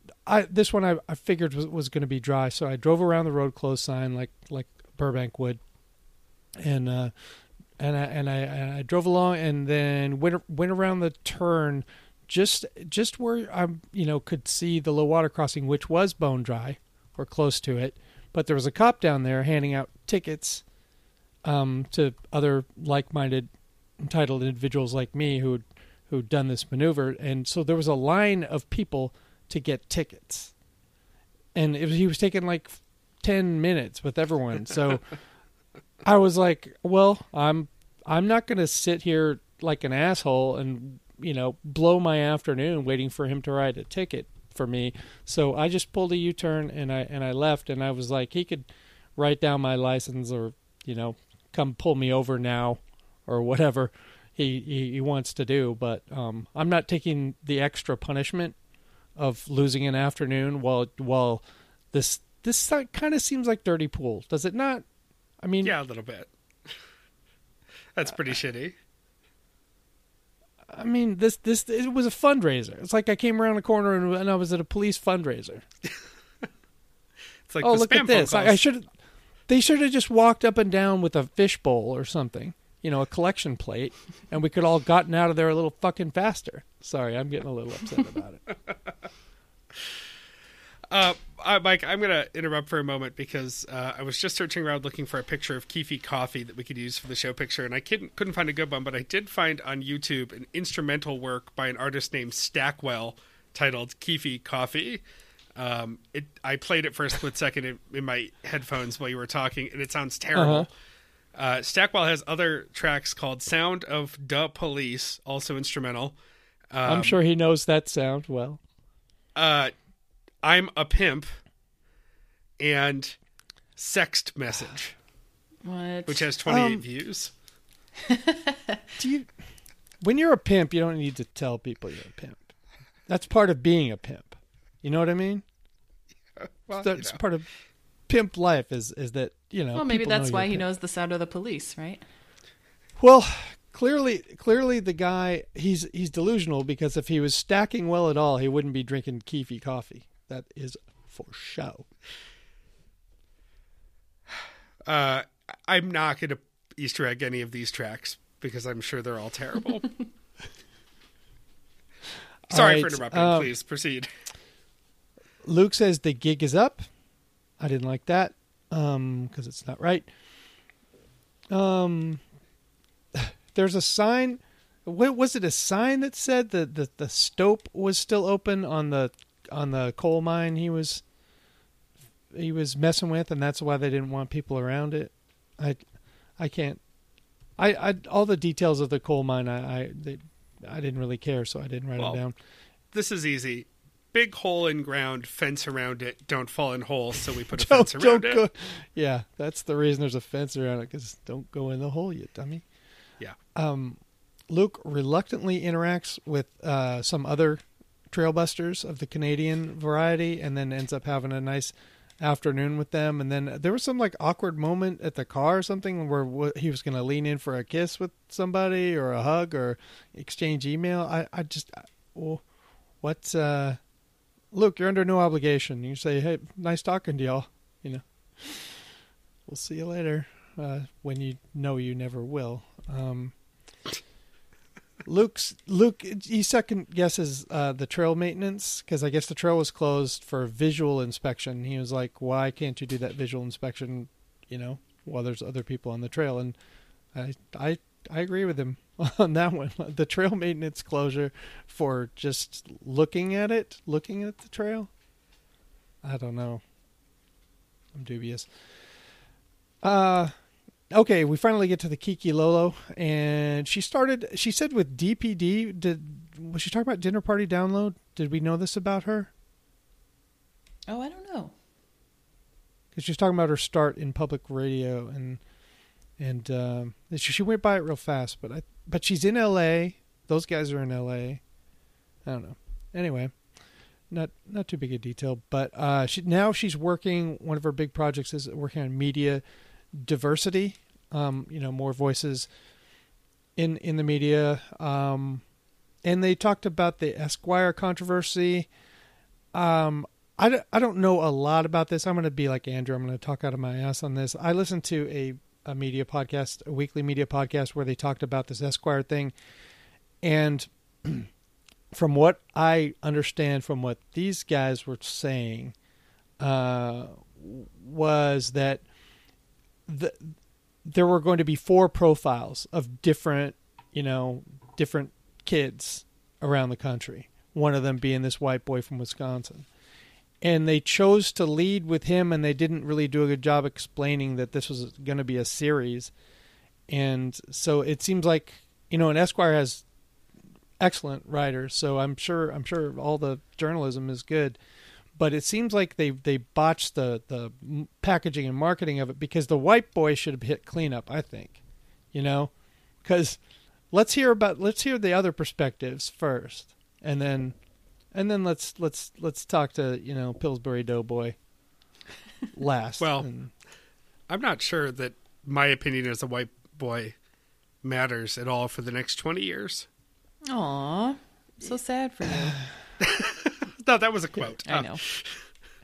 I this one I, I figured was, was going to be dry. So I drove around the road closed sign like like Burbank would, and uh, and I and I, and I drove along, and then went went around the turn, just just where I you know could see the low water crossing, which was bone dry or close to it, but there was a cop down there handing out tickets um, to other like-minded entitled individuals like me who who'd done this maneuver, and so there was a line of people to get tickets, and it was, he was taking like ten minutes with everyone. So I was like, well, I'm I'm not going to sit here like an asshole and you know blow my afternoon waiting for him to write a ticket for me. So I just pulled a U-turn and I and I left, and I was like, he could write down my license or you know come pull me over now or whatever he, he, he wants to do. But um, I'm not taking the extra punishment of losing an afternoon while while this this kind of seems like dirty pool, does it not? I mean, Yeah, a little bit. That's pretty shitty. I mean this this it was a fundraiser. It's like I came around the corner and, and I was at a police fundraiser. It's like oh, the look spam at this! I, I should they should have just walked up and down with a fishbowl or something, you know, a collection plate, and we could all gotten out of there a little fucking faster. Sorry, I'm getting a little upset about it. Uh, uh, Mike, I'm going to interrupt for a moment because uh, I was just searching around looking for a picture of Keefe coffee that we could use for the show picture, and I couldn't, couldn't find a good one, but I did find on YouTube an instrumental work by an artist named Stackwell titled Keefe Coffee. Um, it, I played it for a split second in, in my headphones while you were talking, and it sounds terrible. Uh-huh. uh Stackwell has other tracks called "Sound of Da Police," also instrumental. Um, I'm sure he knows that sound well. uh, I'm a pimp and sext message, What? which has 28 Um, views. Do you when you're a pimp, you don't need to tell people you're a pimp. That's part of being a pimp. You know what I mean? Well, That's you know. part of pimp life is is that you know. well, maybe that's why he knows the sound of the police, right? Well, clearly, clearly the guy he's he's delusional because if he was stacking well at all, he wouldn't be drinking Keefy coffee. That is for show. Uh, I'm not going to Easter egg any of these tracks because I'm sure they're all terrible. Sorry All for interrupting. um, Please proceed. Luke says the gig is up. I didn't like that because it's not right. Um, there's a sign. What was it? A sign that said that the the stope was still open on the on the coal mine he was he was messing with, and that's why they didn't want people around it. I I can't. I, I all the details of the coal mine I I, they, I didn't really care, so I didn't write Well, them down. This is easy. Big hole in ground, fence around it. Don't fall in holes, so we put a fence around it. go. Yeah, that's the reason there's a fence around it because don't go in the hole, you dummy. Yeah. Um, Luke reluctantly interacts with uh, some other trailbusters of the Canadian variety, and then ends up having a nice afternoon with them. And then there was some like awkward moment at the car or something where he was going to lean in for a kiss with somebody or a hug or exchange email. I, I just, well, what's uh, Luke? You're under no obligation. You say, hey, nice talking to y'all. You know, we'll see you later. Uh, when you know you never will. Um, Luke's Luke he second guesses uh, the trail maintenance because I guess the trail was closed for visual inspection. He was like, "Why can't you do that visual inspection?" You know, while there's other people on the trail, and I I I agree with him on that one. The trail maintenance closure for just looking at it, looking at the trail. I don't know. I'm dubious. Uh okay, we finally get to the Kiki Lolo, and she started. She said with DPD. Did was she talking about dinner party download? Did we know this about her? Oh, I don't know. Because she was talking about her start in public radio, and and um, she, she went by it real fast. But I but she's in L.A. Those guys are in L.A. I don't know. Anyway, not not too big a detail. But uh, she now she's working. One of her big projects is working on media diversity. Um, you know, more voices in in the media. Um, and they talked about the Esquire controversy. Um, I, don't- I don't know a lot about this. I'm going to be like Andrew. I'm going to talk out of my ass on this. I listened to a a media podcast, a weekly media podcast, where they talked about this Esquire thing, and from what I understand, from what these guys were saying, uh, was that the, there were going to be four profiles of different, you know, different kids around the country. One of them being this white boy from Wisconsin. And they chose to lead with him, and they didn't really do a good job explaining that this was going to be a series. And so it seems like, you know, and Esquire has excellent writers, so I'm sure I'm sure all the journalism is good but it seems like they they botched the the packaging and marketing of it because the white boy should have hit cleanup. I think, you know, because let's hear about let's hear the other perspectives first, and then and then let's let's let's talk to you know Pillsbury Doughboy last. well, and, I'm not sure that my opinion as a white boy matters at all for the next 20 years. Aw, so sad for you. no, that was a quote. I Um, know.